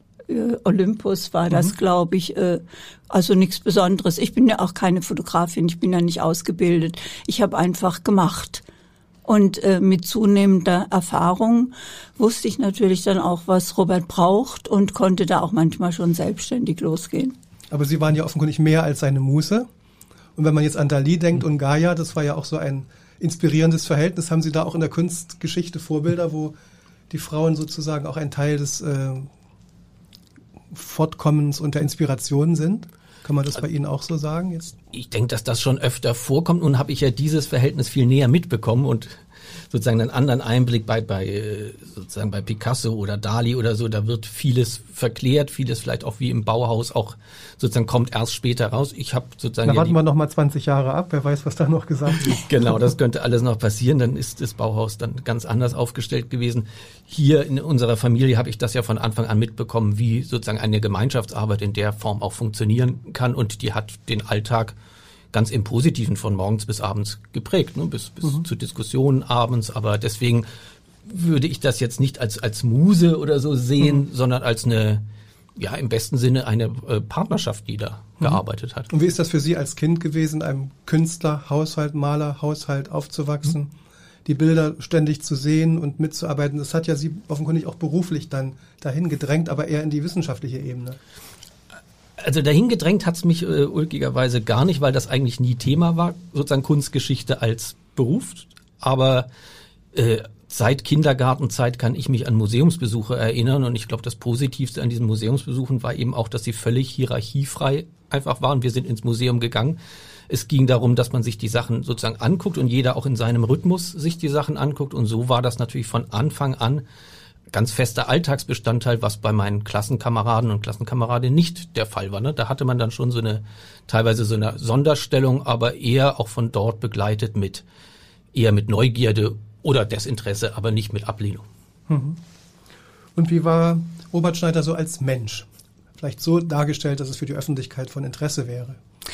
äh, Olympus war das, Mhm. glaube ich. Äh, also nichts Besonderes. Ich bin ja auch keine Fotografin, ich bin ja nicht ausgebildet. Ich habe einfach gemacht. Und äh, mit zunehmender Erfahrung wusste ich natürlich dann auch, was Robert braucht und konnte da auch manchmal schon selbstständig losgehen. Aber Sie waren ja offenkundig mehr als seine Muse. Und wenn man jetzt an Dali denkt und Gaia, das war ja auch so ein inspirierendes Verhältnis. Haben Sie da auch in der Kunstgeschichte Vorbilder, wo die Frauen sozusagen auch ein Teil des äh, Fortkommens und der Inspiration sind? Kann man das bei Ihnen auch so sagen jetzt? Ich denke, dass das schon öfter vorkommt. Nun habe ich ja dieses Verhältnis viel näher mitbekommen und sozusagen einen anderen Einblick bei, bei äh, sozusagen bei Picasso oder Dali oder so. Da wird vieles verklärt, vieles vielleicht auch wie im Bauhaus auch sozusagen kommt erst später raus. Ich habe sozusagen Da ja warten die- wir noch mal 20 Jahre ab. Wer weiß, was da noch gesagt wird. Genau, das könnte alles noch passieren. Dann ist das Bauhaus dann ganz anders aufgestellt gewesen. Hier in unserer Familie habe ich das ja von Anfang an mitbekommen, wie sozusagen eine Gemeinschaftsarbeit in der Form auch funktionieren kann. Und die hat den Alltag ganz im Positiven von morgens bis abends geprägt, ne? bis, bis mhm. zu Diskussionen abends. Aber deswegen würde ich das jetzt nicht als, als Muse oder so sehen, mhm. sondern als eine, ja, im besten Sinne eine äh, Partnerschaft, die da mhm. gearbeitet hat. Und wie ist das für Sie als Kind gewesen, einem Künstler, Haushalt, Maler, Haushalt aufzuwachsen? Mhm. Die Bilder ständig zu sehen und mitzuarbeiten, das hat ja Sie offenkundig auch beruflich dann dahin gedrängt, aber eher in die wissenschaftliche Ebene. Also dahin gedrängt hat es mich äh, ulkigerweise gar nicht, weil das eigentlich nie Thema war, sozusagen Kunstgeschichte als Beruf. Aber äh, seit Kindergartenzeit kann ich mich an Museumsbesuche erinnern und ich glaube, das Positivste an diesen Museumsbesuchen war eben auch, dass sie völlig hierarchiefrei einfach waren. Wir sind ins Museum gegangen. Es ging darum, dass man sich die Sachen sozusagen anguckt und jeder auch in seinem Rhythmus sich die Sachen anguckt. Und so war das natürlich von Anfang an ganz fester Alltagsbestandteil, was bei meinen Klassenkameraden und Klassenkameradinnen nicht der Fall war. Ne? Da hatte man dann schon so eine, teilweise so eine Sonderstellung, aber eher auch von dort begleitet mit, eher mit Neugierde oder Desinteresse, aber nicht mit Ablehnung. Mhm. Und wie war Robert Schneider so als Mensch? Vielleicht so dargestellt, dass es für die Öffentlichkeit von Interesse wäre.